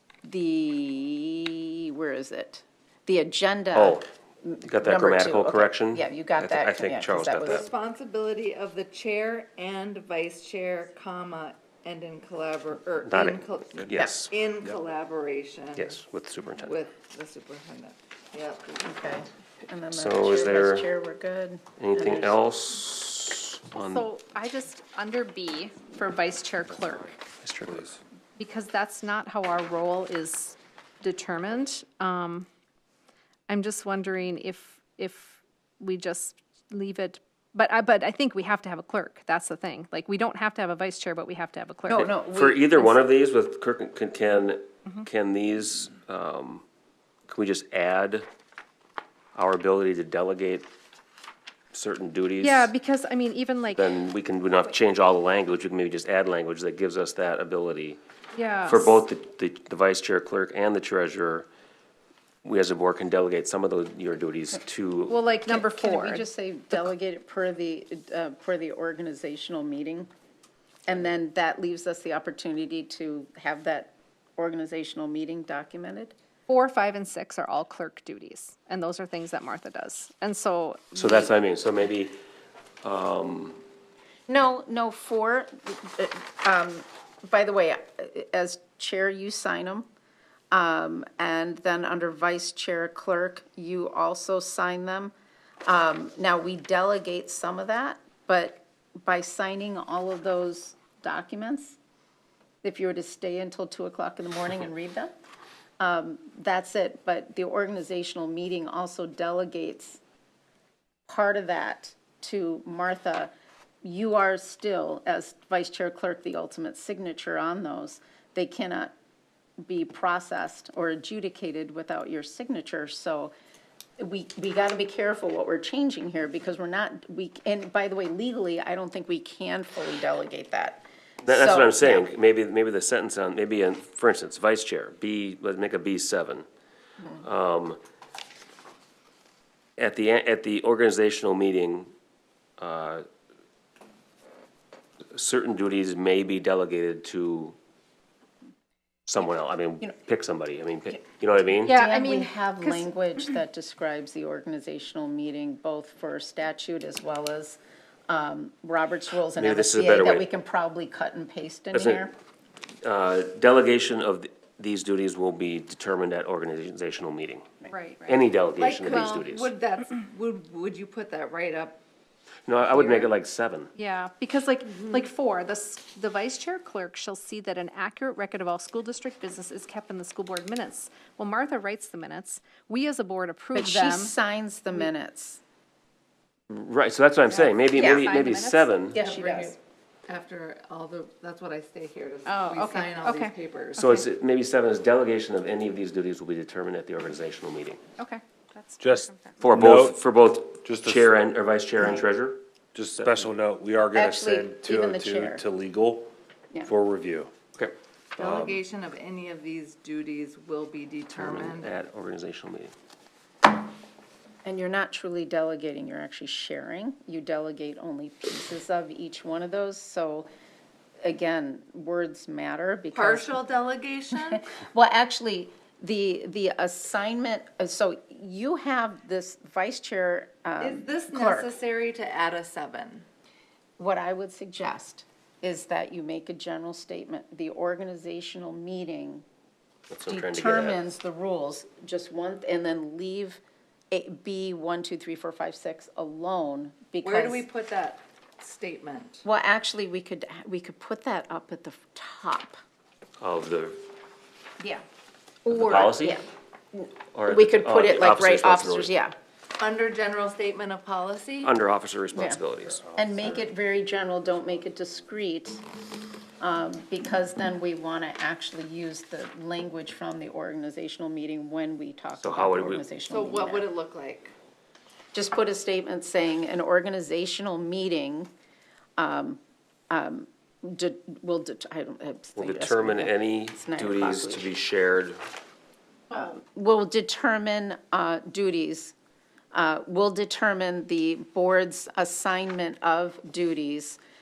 the, where is it? The agenda. Oh, you got that Uh, number two, grammatical okay. correction? Yeah, you got I thi- that, I think yeah, 'cause Charles that got was- that. Responsibility of the chair and vice chair, comma, and in collabor, or Not in. it. col- Yes. In collaboration. Yes, with superintendent. With the superintendent, yep. Okay. And then the So is chair, there vice chair, we're good. Anything else on So I just, under B, for vice chair clerk, Mr. Clerk? because that's not how our role is determined, um, I'm just wondering if, if we just leave it, but I, but I think we have to have a clerk, that's the thing. Like, we don't have to have a vice chair, but we have to have a clerk. No, Oh, no, For we, Mm-hmm. either one of these with, clerk- can- can, can these, um, can we just add our ability to delegate certain duties? Yeah, because, I mean, even like, Then we can, we don't have to change all the language, we can maybe just add language that gives us that ability. yeah. For both the- the, the vice chair clerk and the treasurer, we as a board can delegate some of those, your duties to, Well, like number can four. we just say delegate it per the, uh, per the organizational meeting? And then that leaves us the opportunity to have that organizational meeting documented? Four, five, and six are all clerk duties, and those are things that Martha does. And so, so that's what I mean, so maybe, No, no, four, uh, um, by the way, as chair, you sign them. Um, and then under vice chair clerk, you also sign them. Um, now, we delegate some of that, but by signing all of those documents, if you were to stay until two o'clock in the morning and read them, um, that's it. But the organizational meeting also delegates part of that to Martha, you are still, as vice chair clerk, the ultimate signature on those. They cannot be processed or adjudicated without your signature, so we, we gotta be careful what we're changing here, because we're not, we, and by the way, legally, I don't think we can fully delegate that. That- That's what I'm So, yeah. saying, maybe, maybe the sentence on, maybe, in- for instance, vice chair, B, let's make a B seven. Mm-hmm. Um, At the, en- at the organizational meeting, uh, certain duties may be delegated to someone else, I mean, pick somebody, I mean, pick- you know what I mean? yeah, I And we mean, have language that describes the organizational meeting, both for statute as well as um, Robert's rules and Maybe this is a MSBA, better that way. we can probably cut and paste in That's it. here. Uh, Delegation of th- these duties will be determined at organizational meeting, right, right. any Like, delegation of these um, duties. Would that, would, would you put that right up? No, I would make it like seven. Yeah, because like, like four, the, s- the vice chair clerk shall see that an accurate record of all school district business is kept in the school board minutes. Well, Martha writes the minutes, we as a board But approve she them. signs the minutes. Right, so that's what I'm saying, maybe, Yeah. maybe, Five maybe minutes? seven. Yes, she does. After all the, that's what I stay here to, Oh, we okay, sign all these okay. papers. So it's, maybe seven is delegation of any of these duties will be determined at the organizational meeting. Okay, that's. Just, For Note- both, for both Just a- chair and, or vice chair and treasurer? just special note, we are gonna Actually, send two even oh the chair. two to legal Yeah. for review. Okay. um, Delegation of any of these duties will be determined. At organizational meeting. And you're not truly delegating, you're actually sharing. You delegate only pieces of each one of those, so again, words matter because. Partial delegation? Well, actually, the, the assignment, uh, so you have this vice chair. um, Is this clerk. necessary to add a seven? What I would suggest is that you make a general statement. The organizational meeting That's what I'm trying to get at. determines the rules, just one, and then leave A- B, one, two, three, four, five, six alone because. Where do we put that statement? Well, actually, we could, we could put that up at the top. Of the, Yeah. the policy? or We the- could oh, put it like officer right, responsibility. officers, yeah. Under general statement of policy? Under officer responsibilities. And make it very general, don't make it discreet, um, because then we want to actually use the language from the organizational meeting when we talk So about how the would we- organizational So meeting. what would minutes. it look like? Just put a statement saying an organizational meeting um, um, de- will, det- I don't. I Will think that's- determine any nine o'clock, duties we to should- be shared. will determine uh, duties, uh, will determine the board's assignment of duties,